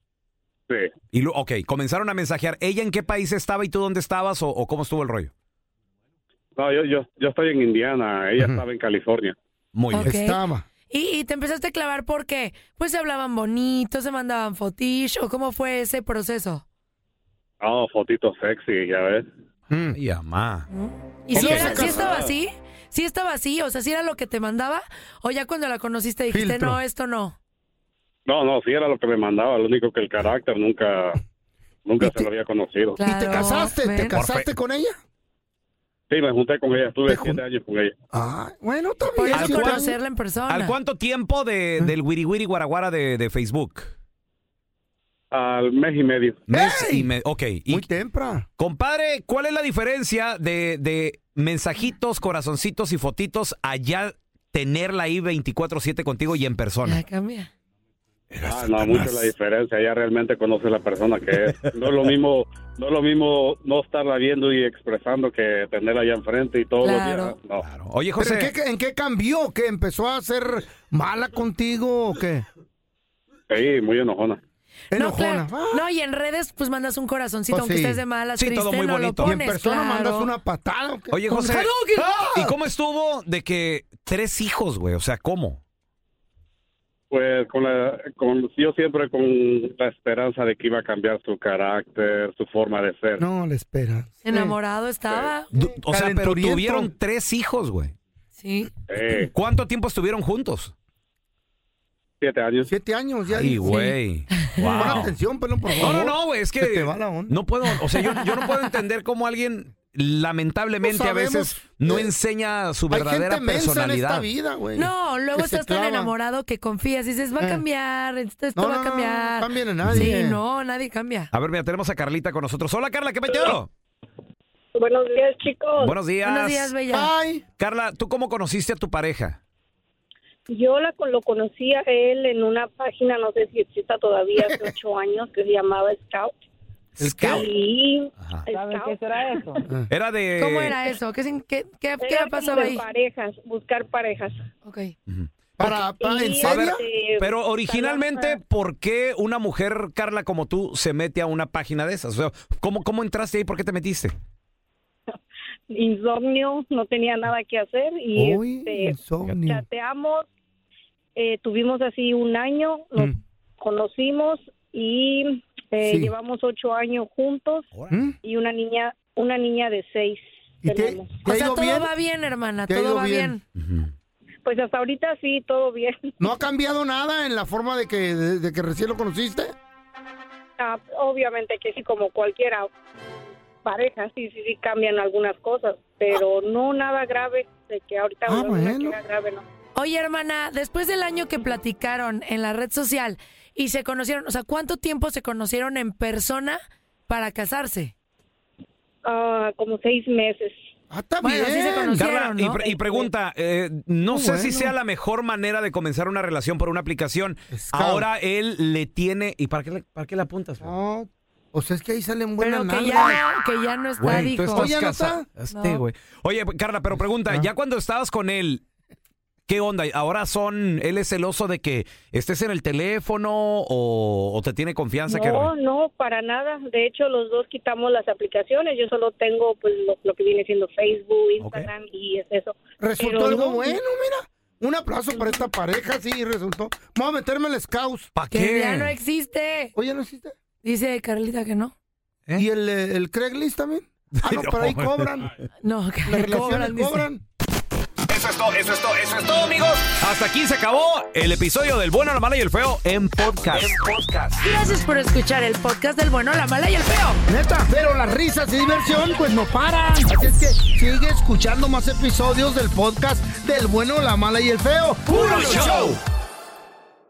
Sí. Y lu- ok, comenzaron a mensajear. ¿Ella en qué país estaba y tú dónde estabas o, o cómo estuvo el rollo? No, yo, yo, yo estoy en Indiana, ella estaba en California. Muy Ok. Y, y te empezaste a clavar porque, pues, se hablaban bonito, se mandaban fotish, o cómo fue ese proceso. Ah, Oh, fotito sexy, ya ves. Y amá. ¿Y si, era- si estaba así? ¿Si estaba así? O sea, si era lo que te mandaba? ¿O ya cuando la conociste dijiste, Filtro. no, esto no? No, no, sí era lo que me mandaba, lo único que el carácter nunca, nunca se lo había conocido. ¿Y te casaste? ¿Te ven. casaste con ella? Sí, me junté con ella, estuve siete años con ella. Ah, Bueno, Por también. eso conocerla en persona. ¿Al cuánto tiempo de, Mm. del wiri wiri guaraguara de, de Facebook? Al mes y medio. Mes y medio, ok. Muy temprano. Compadre, ¿cuál es la diferencia de, de mensajitos, corazoncitos y fotitos allá tenerla ahí 24-7 contigo y en persona? Cambia. Ah, no, mucho la diferencia, ella realmente conoce la persona que es. No es lo mismo, no es lo mismo no estarla viendo y expresando que tenerla allá enfrente y todos Claro. los días. No. Oye, ¿Pero en, qué, en qué cambió? ¿Que empezó a ser mala contigo o qué? Sí, muy enojona. No, claro. Ah. No, y en redes, pues, mandas un corazoncito, Oh, Pues aunque sí. estés de malas, Sí, todo triste, muy no lo bonito. pones, Y en persona claro. mandas una patada. Oye, Con José, Hadouken. ¿y cómo estuvo de que tres hijos, güey? O sea, ¿cómo? Pues con la, con, yo siempre con la esperanza de que iba a cambiar su carácter, su forma de ser. No, le espera. Enamorado estaba. O sea, pero Calenturiento. tuvieron tres hijos, güey. Sí. Sí, ¿Cuánto tiempo estuvieron juntos? siete años. Eh, Siete años ya. Ay, güey. Wow. Pon atención, pelón, por No, favor. no, no, güey, es que Se te va la onda. no puedo, o sea, yo, yo no puedo entender cómo alguien lamentablemente No a veces sabemos, no eh, enseña su hay gente verdadera mensa en personalidad. esta vida, güey. No, luego Que se estás tan clava. enamorado que confías y dices, va a Eh. cambiar, esto, esto No, va no, a no, no cambiar. cambian a nadie. Sí, no, nadie cambia. A ver, mira, tenemos a Carlita con nosotros. Hola, Carla, ¿qué metido? Buenos días, chicos. Buenos días. Buenos días, bella. Bye. Carla, ¿tú cómo conociste a tu pareja? Yo la, lo conocí a él en una página, no sé si exista todavía, hace ocho años, que se llamaba Scout. Scout. Ah. Sí, Scout. qué será eso? Era de ¿Cómo era eso? ¿Qué, sin- qué, qué, qué pasaba ahí? parejas, buscar parejas. Ok. Para, para- ¿en A serio? ver, Este, pero originalmente, ¿por qué una mujer, Carla, como tú, se mete a una página de esas? O sea, ¿cómo, cómo entraste ahí? ¿Por qué te metiste? Insomnio, no tenía nada que hacer y Uy, este, insomnio. chateamos, eh, tuvimos así un año, nos conocimos y eh, Mm. Sí. llevamos ocho años juntos ¿Mm? y una niña, una niña de seis. ¿Y te, tenemos. te O ha sea, ido todo bien? va bien, hermana, ¿Te ha todo ido va bien. bien? Pues hasta ahorita sí, todo bien. ¿No ha cambiado nada en la forma de que, de, de que recién lo conociste? Ah, obviamente que sí, como cualquiera pareja, sí, sí, sí cambian algunas cosas, pero no nada grave, de que ahorita Ah, no, bueno. nada grave, no. Oye, hermana, después del año que platicaron en la red social y se conocieron, o sea, ¿cuánto tiempo se conocieron en persona para casarse? Ah, como seis meses. Ah, está Bueno, sí se conocieron, Carla, y, ¿no? pre- y pregunta, eh, no Uh, Muy sé si bueno. sea la mejor manera de comenzar una relación por una aplicación. Scout. Ahora él le tiene... ¿Y para qué le, para qué le apuntas? güey? No. O sea, es que ahí salen buenas Pero que nalgas. ya, no, que ya no está, Güey, dijo. tú estás casa- Este, No. güey. Oye, Carla, pero pregunta, ya cuando estabas con él, ¿qué onda? ¿Ahora son, él es celoso de que estés en el teléfono o, o te tiene confianza? que No, no, para nada. De hecho, los dos quitamos las aplicaciones. Yo solo tengo pues lo, lo que viene siendo Facebook, Instagram y es eso. Resultó Pero algo no, bueno, mira. Un aplauso para esta pareja, sí, resultó. Vamos a meterme en el scout. ¿Para Que ya no existe. Oye, ¿no existe? Dice Carlita que no. ¿Y el, eh, el Craigslist también? Ah, no, pero ahí cobran. No, que Las relaciones cobran, dice. cobran. Eso es todo, eso es todo, eso es todo, amigos. Hasta aquí se acabó el episodio del bueno, la mala y el feo en podcast. Gracias por escuchar el podcast del bueno, la mala y el feo. Neta, pero las risas y diversión pues no paran. Así es que sigue escuchando más episodios del podcast del bueno, la mala y el feo. ¡Puro show!